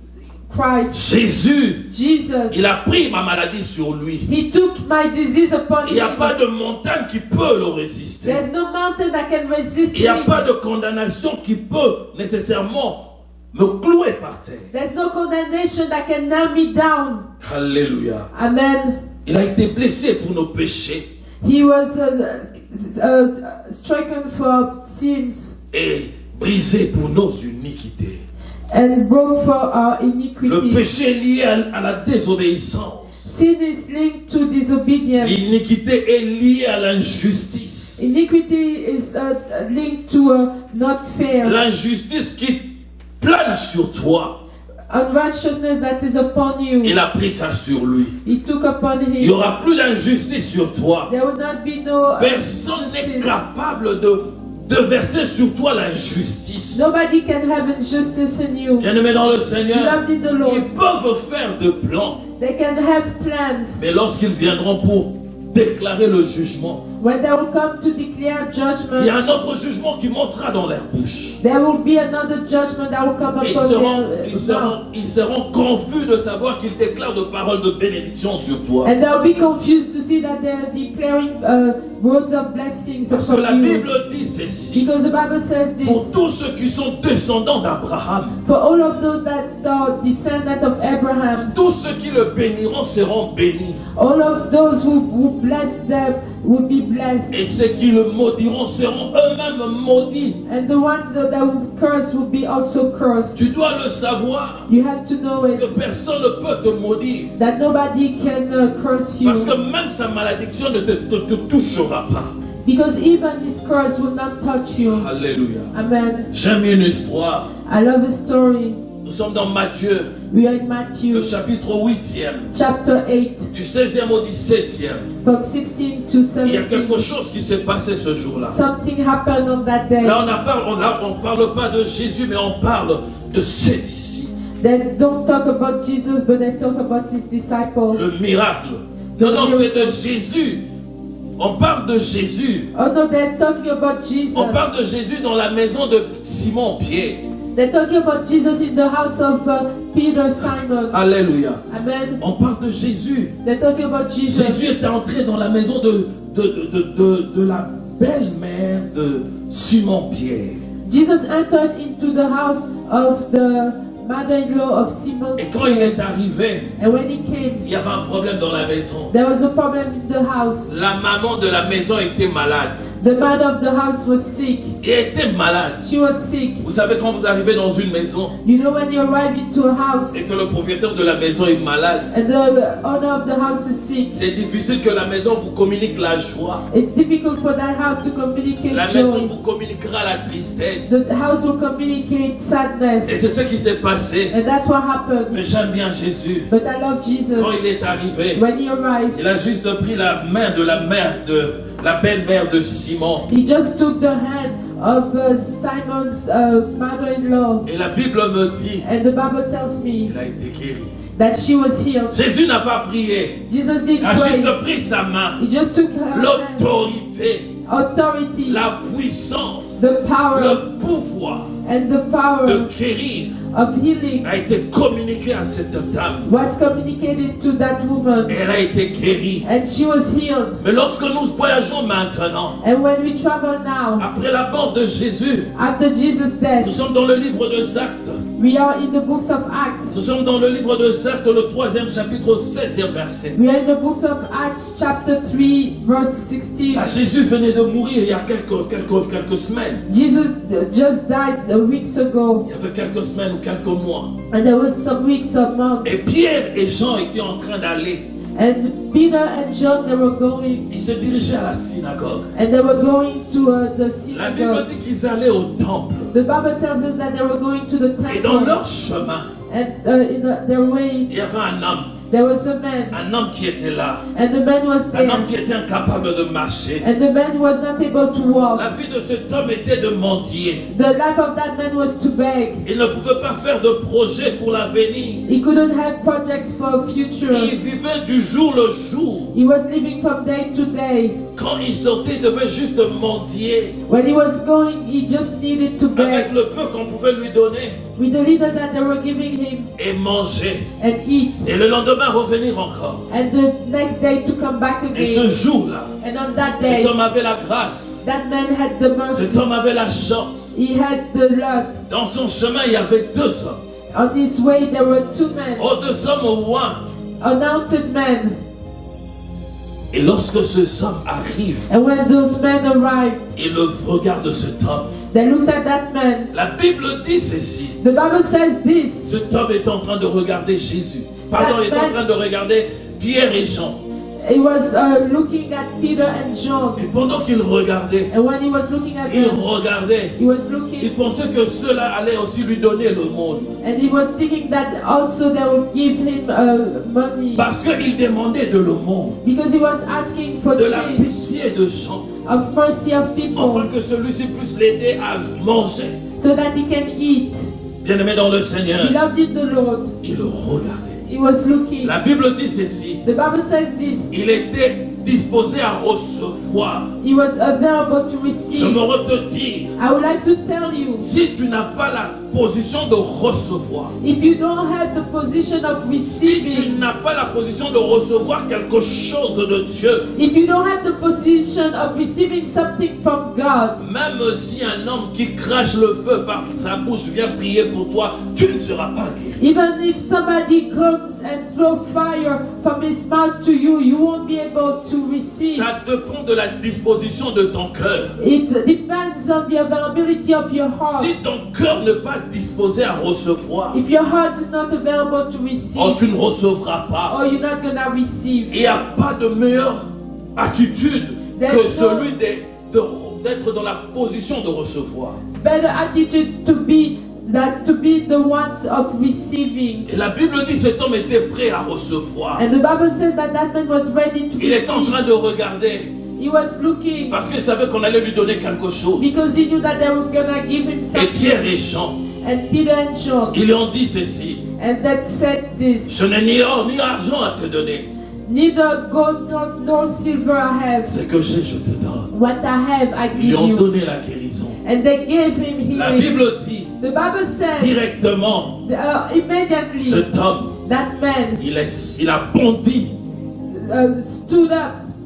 Christ, Jésus, Jesus, il a pris ma maladie sur lui. He took my disease upon Il n'y a him. pas de montagne qui peut le résister. There's no mountain that can resist Il n'y a him. pas de condamnation qui peut nécessairement me clouer par terre. There's no condemnation that can nail me down. Alléluia. Amen. Il a été blessé pour nos péchés He was uh, uh, stricken for sins et brisé pour nos iniquités. And broke for our Le iniquities. péché est lié à, à la désobéissance. Sin is linked to disobedience. L'iniquité est liée à l'injustice. Iniquity is uh, linked to uh, not fair. L'injustice qui plane sur toi. Unrighteousness that is upon you. Il a pris ça sur lui. He took upon Il n'y him. aura plus d'injustice sur toi. There will not be no Personne n'est capable de, de verser sur toi l'injustice. Nobody can have injustice in you. Bien-aimé dans le Seigneur, Beloved in the ils peuvent faire de plans, They can have plans. mais lorsqu'ils viendront pour déclarer le jugement, When they will come to declare il y a judgment, un autre jugement qui montera dans leur bouche. there will be another judgment that will come Et ils seront, their ils, uh, seront, mouth. ils seront confus de savoir qu'ils déclarent de paroles de bénédiction sur toi. And they'll be confused to see that they're declaring uh, words of blessings Parce que la. Bible dit ceci. Because the Bible says Pour this tous ceux qui sont descendants d'Abraham, for all of those that are descendants of Abraham, tous ceux qui le béniront seront bénis. all of those who, who bless them will be blessed. Et ceux qui le maudiront seront eux-mêmes maudits. And the ones that will curse will be also cursed. Tu dois le savoir You have to know que it personne ne peut te maudire. that nobody can uh, curse you Parce que même sa malédiction ne te, te- te touchera pas. because even this curse will not touch you. Alléluia. Amen. J'aime une histoire. I love a story. Nous sommes dans Matthieu, We are in Matthew le chapitre 8e, chapter 8 du 16e au 17e. from 16 to Il y a 17. quelque chose qui s'est passé ce jour-là. Something happened on that day. Là, on ne parle, on on parle pas de Jésus, mais on parle de ses disciples. They don't talk about Jesus, but they talk about his Le disciples. miracle. Non, non, c'est de Jésus. On parle de Jésus. Oh no, they're talking about Jesus. On parle de Jésus dans la maison de Simon Pierre. They're talking about Jesus in the house of uh, Peter, Simon. Alléluia. Amen. On parle de Jésus. They're talking about Jesus. Jésus est entré dans la maison de, de, de, de, de- de la belle-mère de Simon Pierre. Jesus entered into the house of the mother-in-law of Simon. Et quand il est arrivé, And when he came, il y avait un problème dans la maison. there was a problem in the house. La maman de la maison était malade. The mother of the house was sick. Et elle était malade. She was sick. Vous savez, quand vous arrivez dans une maison You know when you arrive into a house et que le propriétaire de la maison est malade, and the owner of the house is sick, c'est difficile que la maison vous communique la joie. it's difficult for that house to communicate La maison joy. vous communiquera la tristesse. The house will communicate Et sadness. c'est ce qui s'est passé. And that's what happened. Mais j'aime bien Jésus. But I love Jesus. Quand il est arrivé, When he arrived, il a juste pris la main de la mère de la belle-mère de Simon. he just took the hand of uh, Simon's uh, mother-in-law. Et la Bible me dit And the Bible tells me qu'il a été guéri. that she was healed. Jésus n'a pas prié. Jesus didn't Il a juste pris sa main. He just took her L'autorité, authority, la puissance, the power, le pouvoir and the de power guérir of healing a été communiqué à cette dame. was communicated to that woman. Et elle a été guérie. And she was healed. Mais lorsque nous voyageons maintenant, And when we travel now, après la mort de Jésus, after Jesus' nous death, sommes dans le livre de Actes. we are in the books of Acts. Nous sommes dans le livre de Actes, le troisième chapitre, au 16e verset. We are in the books of Acts, chapter 3, verse 16. Là, Jésus venait de mourir il y a quelques, quelques, quelques semaines. Jesus just died uh, weeks ago, Il y avait quelques semaines ou quelques mois. and there was some weeks or Et months. Pierre et Jean étaient en train d'aller. And Peter and John, they were going, Ils se dirigeaient à la synagogue. and they were going to uh, the La Bible synagogue. dit qu'ils allaient au temple. The Bible tells us that they were going to the Et dans temple, leur chemin, and uh, in uh, their way, il y avait un homme. There was a man, Un homme qui était là. and the man was Un homme there, qui était incapable de marcher. and the man was not able to walk. La vie de cet homme était de mendier. The life of that man was to beg. Il ne pouvait pas faire de projet pour l'avenir. He couldn't have projects for future. Il vivait du jour le jour. He was living from day to day. Quand il sortait, il devait juste mendier. When he was going, he just needed to Avec beg le peu qu'on pouvait lui donner. with the little that they were giving him Et manger. and eat. Et le lendemain revenir encore. And the next day to come back Et ce again. jour-là, And on that day, cet homme avait la grâce. that man had the Cet mercy. homme avait la chance. He had the love. Dans son chemin, il y avait deux hommes. On his way, there were two men, Oh, deux hommes au loin. anointed men. Et lorsque ces hommes arrivent, And when those men arrived, ils le regardent cet homme. they looked at that man. La Bible dit ceci. The Bible says this Cet homme est en train de regarder Jésus. Pardon, il est en train de regarder Pierre et Jean. He was uh, looking at Peter and John. Et pendant qu'il regardait, And when he was looking at il them, regardait, he was il looking pensait que cela allait aussi lui donner le monde. and he was thinking that also they would give him uh, money Parce qu'il demandait de monde, because he was asking for de la change pitié de gens, of mercy of afin people que celui-ci puisse l'aider à manger. so that he can eat. Bien-aimé dans le Seigneur, Beloved in the Lord, il regardait. He was looking. La Bible dit ceci. The Bible says this. Il était disposé à recevoir. He was available to Je receive. me redis, I would like to tell you, si tu n'as pas la position de recevoir, if you don't have the position of si tu n'as pas la position de recevoir quelque chose de Dieu, if you don't have the position of receiving something from God, même si un homme qui crache le feu par sa bouche vient prier pour toi, tu ne seras pas guéri. even if somebody comes and throw fire from his mouth to you, you won't be able to receive. Ça dépend de la disposition de ton cœur. It depends on the availability of your heart. Si ton cœur pas disposé à recevoir, If your heart is not available to oh, receive, tu ne recevras pas. or you're not gonna receive, Il n'y a pas de meilleure attitude que no- celui de- d'être dans la position de recevoir. better attitude to be that to be the ones of receiving. Et la Bible dit cet homme était prêt à recevoir. And the Bible says that that man was ready to Il était en train receive. de regarder He was looking parce qu'il savait qu'on allait lui donner quelque chose. because he knew that they were gonna give him Et something. Pierre et Jean, And Peter and John, ils lui ont dit ceci. and that said this: Je n'ai ni or ni argent à te donner. Neither gold nor, silver I have. Ce que j'ai, je te donne. What I have, I Ils lui give ont donné la guérison. And they gave him La. Bible dit The Bible says directement, uh, immediately cet homme, that man il, est, il a bondi. uh, stood up,